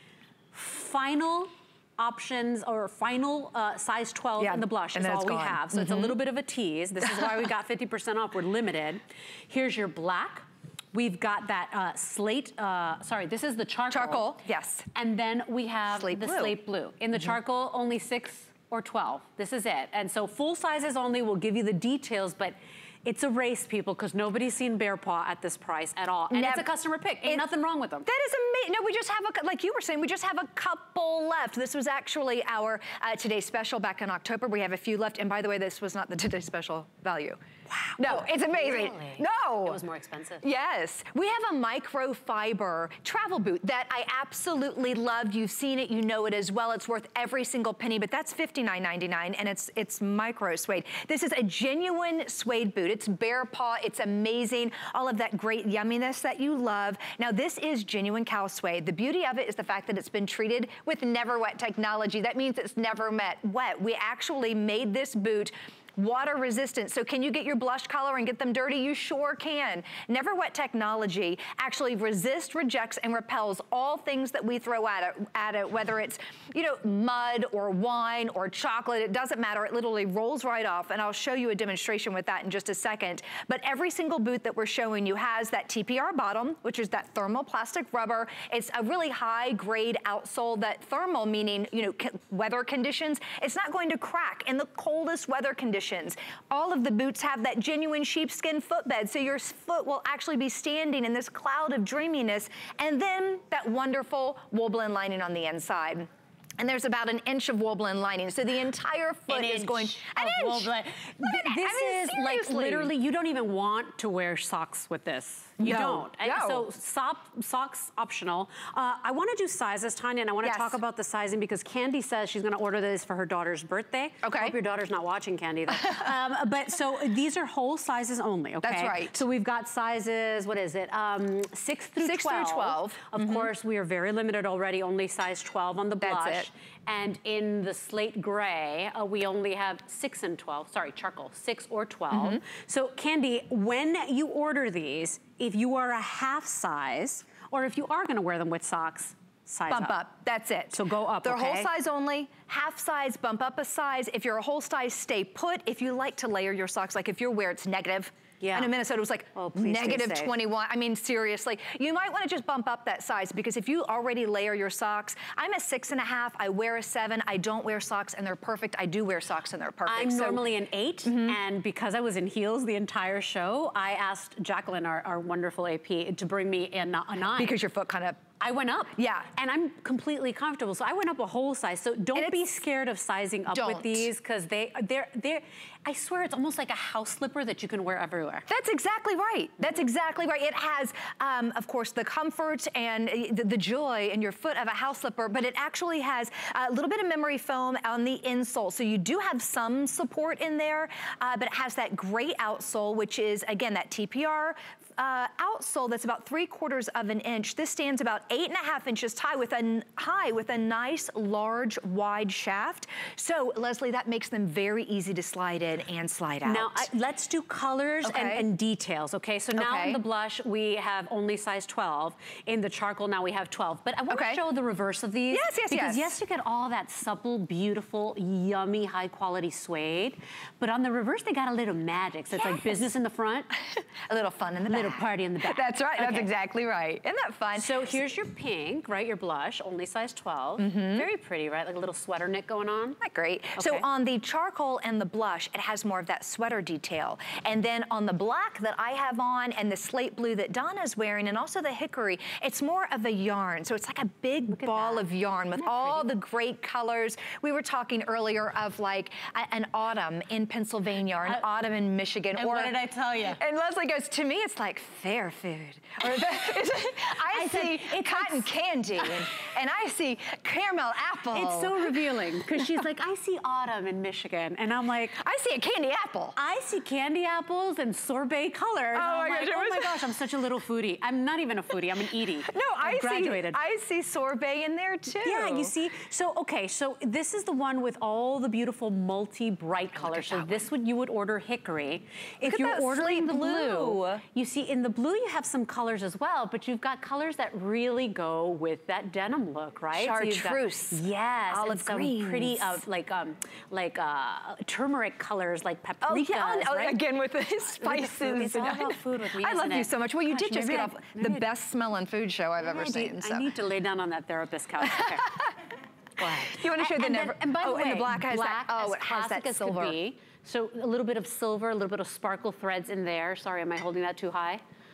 final options or final uh, size 12 yeah, in the blush is all we have. So mm -hmm. it's a mm-hmm. little bit of a tease. This is why we got 50% off. We're limited. Here's your black, We've got that uh, slate, uh, sorry, this is the charcoal. Charcoal, yes. And then we have slate the blue. slate blue. In the mm -hmm. charcoal, only six or 12. This is it. And so full sizes only, we'll give you the details, but it's a race, people, because nobody's seen Bear Paw at this price at all. And Never. it's a customer pick. Ain't it, nothing wrong with them. That is amazing. No, we just have, a, like you were saying, we just have a couple left. This was actually our uh, Today Special back in October. We have a few left. And by the way, this was not the Today Special value. Wow. No, it's amazing. Really? No. It was more expensive. Yes. We have a microfiber travel boot that I absolutely love. You've seen it, you know it as well. It's worth every single penny, but that's $59.99 and it's it's micro suede. This is a genuine suede boot. It's bear paw. It's amazing. All of that great yumminess that you love. Now this is genuine cow suede. The beauty of it is the fact that it's been treated with never wet technology. That means it's never met wet. We actually made this boot Water resistant. So can you get your blush color and get them dirty? You sure can. Never Wet technology actually resists, rejects, and repels all things that we throw at it, at it, whether it's, you know, mud or wine or chocolate. It doesn't matter. It literally rolls right off. And I'll show you a demonstration with that in just a second. But every single boot that we're showing you has that TPR bottom, which is that thermoplastic rubber. It's a really high grade outsole that thermal meaning, you know, weather conditions. It's not going to crack in the coldest weather conditions All of the boots have that genuine sheepskin footbed, so your foot will actually be standing in this cloud of dreaminess, and then that wonderful wool blend lining on the inside. And there's about an inch of wool blend lining. So the entire foot an is going, an inch. This I mean, is seriously. like literally, you don't even want to wear socks with this. You no, don't. And no. so sock, socks optional. Uh, I want to do sizes, Tanya, and I want to yes. talk about the sizing because Candy says she's going to order this for her daughter's birthday. Okay. I hope your daughter's not watching, Candy, though. um, but so these are whole sizes only, okay? That's right. So we've got sizes, what is it? Um, 6 through six 12. through 12. Of mm -hmm. course, we are very limited already, only size 12 on the blush. That's it. And in the slate gray, uh, we only have 6 and 12, sorry, charcoal, 6 or 12. Mm -hmm. So Candy, when you order these, if you are a half size, or if you are gonna wear them with socks, size bump up. up. That's it. So go up, They're okay? whole size only, half size, bump up a size. If you're a whole size, stay put. If you like to layer your socks, like if you're where it's negative, yeah. And in Minnesota, it was like oh, negative 21. I mean, seriously. You might want to just bump up that size because if you already layer your socks, I'm a six and a half, I wear a seven, I don't wear socks and they're perfect. I do wear socks and they're perfect. I'm so, normally an 8 mm -hmm. and because I was in heels the entire show, I asked Jacqueline, our, our wonderful AP, to bring me in a nine. Because your foot kind of I went up. Yeah. And I'm completely comfortable. So I went up a whole size. So don't be scared of sizing up don't. with these because they, they're, they're, I swear it's almost like a house slipper that you can wear everywhere. That's exactly right. That's exactly right. It has, um, of course, the comfort and uh, the, the, joy in your foot of a house slipper, but it actually has a little bit of memory foam on the insole. So you do have some support in there, uh, but it has that great outsole, which is, again, that TPR uh, outsole that's about three quarters of an inch. This stands about eight and a half inches high with a high with a nice, large, wide shaft. So Leslie, that makes them very easy to slide in and slide out. Now, I, let's do colors Okay. and, and details, okay? So now Okay. in the blush, we have only size 12. In the charcoal, now we have 12. But I want to show the reverse of these. Yes, yes, because yes. yes, you get all that supple, beautiful, yummy, high quality suede. But on the reverse, they got a little magic. So it's like business in the front. a little fun in the Little party in the back. That's right, that's exactly right. Isn't that fun? So here's your pink, right? Your blush, only size 12. Mhm. Very pretty, right? Like a little sweater knit going on. Not great. So on the charcoal and the blush, it has more of that sweater detail. And then on the black that I have on and the slate blue that Donna's wearing and also the hickory, it's more of a yarn. So it's like a big ball of yarn with all the great colors. We were talking earlier of like a- an autumn in Pennsylvania or an autumn in Michigan. and or, what did I tell you? And Leslie goes, to me, it's like fair food. Or I, I see it's cotton like- candy and, and I see caramel apple. It's so revealing because she's like, I see autumn in Michigan. And I'm like, I see a candy apple. I see candy apples and sorbet colors. Oh my like, gosh, oh my gosh, I'm such a little foodie. I'm not even a foodie, I'm an Edie. No, I graduated. see. I see sorbet in there too. Yeah, you see, so okay, so this is the one with all the beautiful multi-bright colors. So this would you would order hickory. if you're ordering the blue, blue. you see in the blue you have some colors as well, but you've got colors that really go with that denim look, right? So you've got- Chartreuse. yes, Olive and some pretty greens. uh, like um like uh, turmeric colors like Oh, paprika. yeah, oh, right? again with the With the spices. It's all about food with me, I love isn't you it? so much. Well, you Gosh, did just get I- off the I- best smelling food show I've ever I seen. So. I need to lay down on that therapist couch. Okay. Go ahead. You wanna show the and, then- never- and by oh, the way, and the black has that- oh, it has that classic as could be. So a little bit of silver, a little bit of sparkle threads in there. Sorry, am I holding that too high?